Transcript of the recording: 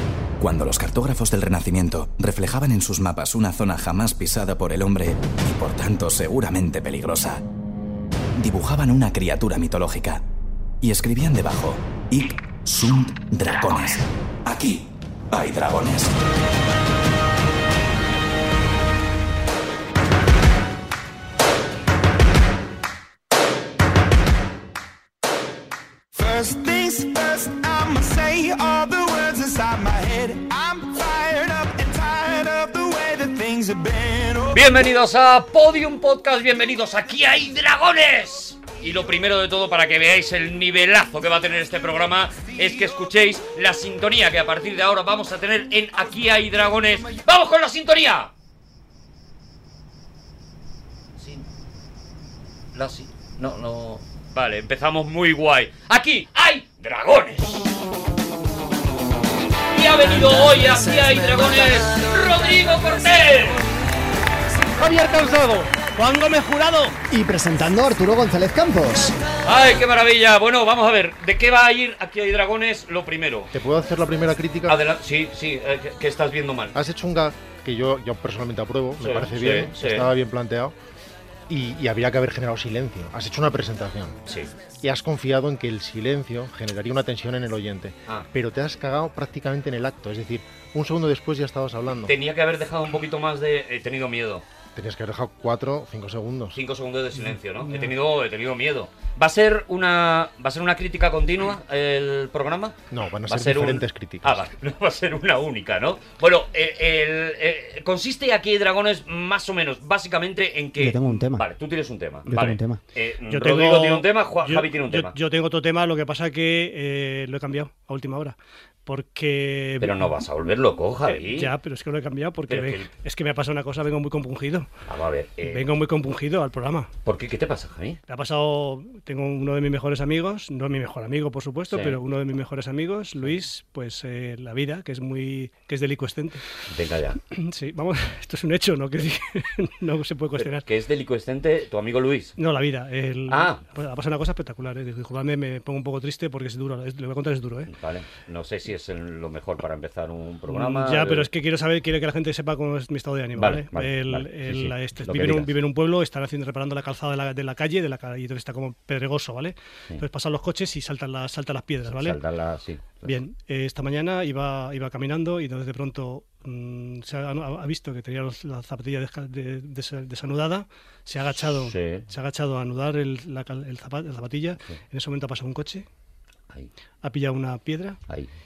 Cuando los cartógrafos del Renacimiento reflejaban en sus mapas una zona jamás pisada por el hombre y por tanto seguramente peligrosa, dibujaban una criatura mitológica y escribían debajo: Ic sunt dragones. Aquí hay dragones. First things first, I'ma say all the words inside my head. I'm fired up and tired of the way that things have been. Oh, Bienvenidos a Podium Podcast, bienvenidos aquí hay dragones. Y lo primero de todo para que veáis el nivelazo que va a tener este programa es que escuchéis la sintonía que a partir de ahora vamos a tener en Aquí hay dragones. ¡Vamos con la sintonía! Sin... La si... No, no... Vale, empezamos muy guay. ¡Aquí hay dragones! Y ha venido hoy a Aquí hay dragones Rodrigo Cortés. Javier Causado. Juan Gómez Jurado. Y presentando a Arturo González Campos. ¡Ay, qué maravilla! Bueno, vamos a ver, ¿de qué va a ir aquí hay dragones lo primero? ¿Te puedo hacer la primera crítica? Adelante, sí, sí, eh, que, que estás viendo mal. Has hecho un gag que yo, yo personalmente apruebo, me Sí, parece sí, bien, sí. estaba bien planteado. Y, y habría que haber generado silencio. Has hecho una presentación Sí. y has confiado en que el silencio generaría una tensión en el oyente. Ah. Pero te has cagado prácticamente en el acto. Es decir, un segundo después ya estabas hablando. Tenía que haber dejado un poquito más de. He tenido miedo. Tenías que haber dejado cuatro, cinco segundos. Cinco segundos de silencio, ¿no? He tenido, he tenido miedo. ¿Va a ser una. ¿Va a ser una crítica continua el programa? No, van a Va ser un- diferentes críticas. Ah, va, no va a ser una única, ¿no? Bueno, eh, el, eh, consiste aquí hay dragones más o menos, básicamente en que. Yo tengo un tema. Vale, tú tienes un tema. Yo vale. tengo un tema. Eh, Yo Rodrigo tengo- tiene un tema, Ju- yo- Javi tiene un yo- tema. Yo tengo otro tema, lo que pasa que eh, lo he cambiado a última hora. Porque. Pero no vas a volver loco, Javi. Eh, Ya, pero es que lo he cambiado porque Pero ve- que- es que me ha pasado una cosa, vengo muy compungido. Vamos a ver. eh, Vengo muy compungido al programa. ¿Por qué? ¿Qué te pasa, Javi? Le ha pasado, tengo uno de mis mejores amigos, no mi mejor amigo, por supuesto, Sí. pero uno de mis mejores amigos, Luis, pues eh, la vida, que es muy, que es delicuescente. Venga ya. Sí, vamos, esto es un hecho, ¿no? Que no se puede cuestionar. Que es delicuescente tu amigo Luis. No, la vida. El... Ah. Pues, ha pasado una cosa espectacular. ¿eh? Disculpadme, me pongo un poco triste porque es duro. es- Lo voy a contar, es duro, ¿eh? Vale. No sé si es el- lo mejor para empezar un programa. Ya, pero es que quiero saber, quiero que la gente sepa cómo es mi estado de ánimo. Vale, ¿vale? vale, El- vale, sí, el- sí, la- este- lo que vive, en un, digas. vive en un pueblo, están haciendo, reparando la calzada de la, de la calle, de la calle entonces está como pedregoso, ¿vale? Entonces pasan los coches y saltan, las saltan las piedras, ¿vale? Saltarla, sí. Bien, eh, esta mañana iba, iba caminando y entonces de pronto mm, se ha, ha visto que tenía los- la zapatilla desca- de- desa- desanudada, se ha agachado, Sí. se ha agachado a anudar el, la, cal- el zapa- la zapatilla, en ese momento ha pasado un coche, Ahí, ha pillado una piedra ahí.